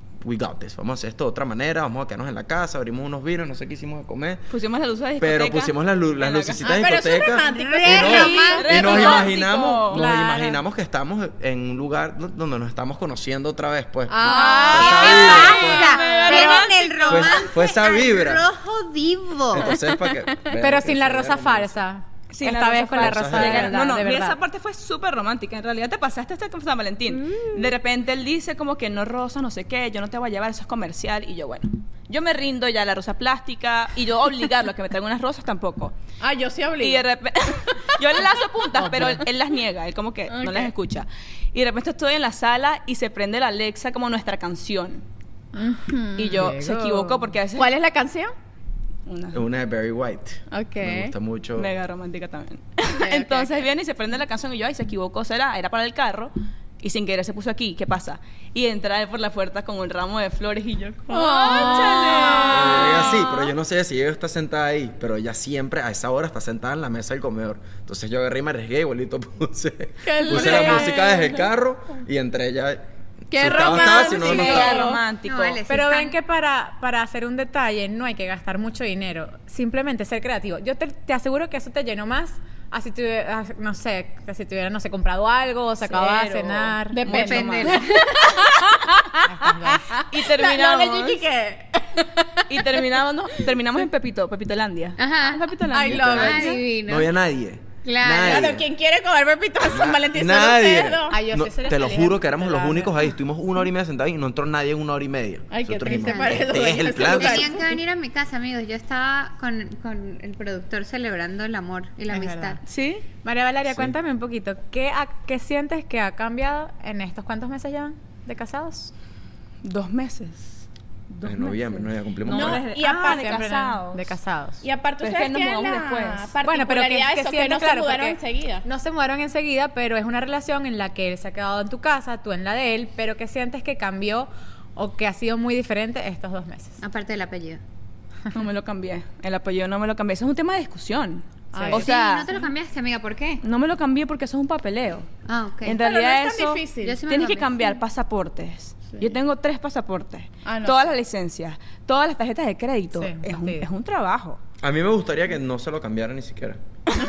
We got this, vamos a hacer esto de otra manera, vamos a quedarnos en la casa, abrimos unos vinos, no sé qué hicimos de comer. Pusimos las luces de Pero discoteca pusimos las, lu- en las la lucecitas Ah, de pero eso es discoteca. romántico. Re Y nos- romántico. y nos Re imaginamos, nos Claro. imaginamos que estamos en un lugar do- donde nos estamos conociendo otra vez, pues. Ah, ¿Qué te Fue esa pasa? me veo Pero en el vibra. Fue- romance fue esa vibra. al rojo vivo. Entonces, para que. Pero sin la rosa falsa. Sí, Esta la vez rosa con la falsa. rosa de Llega- verdad. No, no, de mira, verdad. esa parte fue súper romántica. En realidad te pasaste este con San Valentín. De repente él dice como que no rosas, no sé qué, yo no te voy a llevar, eso es comercial. Y yo, bueno, yo me rindo ya a la rosa plástica y yo obligarlo a que me traiga unas rosas tampoco. Ah, yo sí obligo. Y de repente, yo le lazo puntas, pero él, él las niega, él como que no Ok. las escucha. Y de repente estoy en la sala y se prende la Alexa como nuestra canción. Y yo se Diego. equivocó porque a veces... ¿Cuál es la canción? Una- Una de Barry White. Ok. Me gusta mucho. Mega romántica también. ok, Entonces ok. viene y se prende la canción y yo, ay, se equivocó, será, era para el carro. Y sin querer se puso aquí, ¿qué pasa? Y entra él por la puerta con un ramo de flores y yo, ¡cónchale! Pero ella sí, Eh, pero yo no sé si ella está sentada ahí, pero ella siempre a esa hora está sentada en la mesa del comedor. Entonces yo agarré y me arriesgué, igualito puse, puse la lindo! música desde el carro y entre ella. ¡Qué estaba, estaba, si Ah, no, no romántico! estaba. Mega "Ah, romántico. No, vale. Pero están- ven que para, para hacer un detalle no hay que gastar mucho dinero, simplemente ser creativo. Yo te, te aseguro que eso te llenó más a si tuve- a- no sé, a si te hubieran, no sé, comprado algo, o se acababa de Cero. cenar. De- Depende. Y La, la de terminamos. Gigi que... y terminamos, terminamos en Pepito, Pepitolandia. Ajá. Pepitolandia. I love it. Ay, divino. No había nadie. Claro. Claro, Nadie. quien quiere comer pepito de San Na- Valentín son nadie. ustedes dos. Ay, yo No, sí sería te lo feliz juro en- que éramos los la- únicos ahí. Estuvimos una hora y media sentados y no entró nadie en una hora y media. Ay, qué Nosotros triste dijimos, para el este dueño es de el ese plan. lugar. Tenían que venir a mi casa, amigos. Yo estaba con, con el productor celebrando el amor y la Es amistad. verdad. ¿Sí? María Valeria, Sí. cuéntame un poquito, ¿qué, ha- ¿qué sientes que ha cambiado en estos cuántos meses llevan de casados? Dos meses. Dos En noviembre, no, ya cumplimos. No, tres. desde- y ah, aparte de Siempre no, casados. de casados. Y aparte Pero es ustedes que nos tienen mudamos la después. particularidad de eso, que, siento, no se claro, mudaron porque enseguida. No se mudaron enseguida, pero es una relación en la que él se ha quedado en tu casa, tú en la de él, pero que sientes que cambió o que ha sido muy diferente estos dos meses. Aparte del apellido. No me lo cambié. El apellido no me lo cambié. Eso es un tema de discusión. Sí. O Sí, Sí, sea, no te lo cambiaste, amiga. ¿Por qué? no me lo cambié porque eso es un papeleo. Ah, ok. En Pero no realidad es tan eso- difícil. Yo sí me lo Tienes que cambié. cambiar pasaportes. Yo tengo tres pasaportes, Ah, no, todas sí. las licencias, todas las tarjetas de crédito. Sí, un es, un, fastidio. es un trabajo. A mí me gustaría que no se lo cambiara ni siquiera.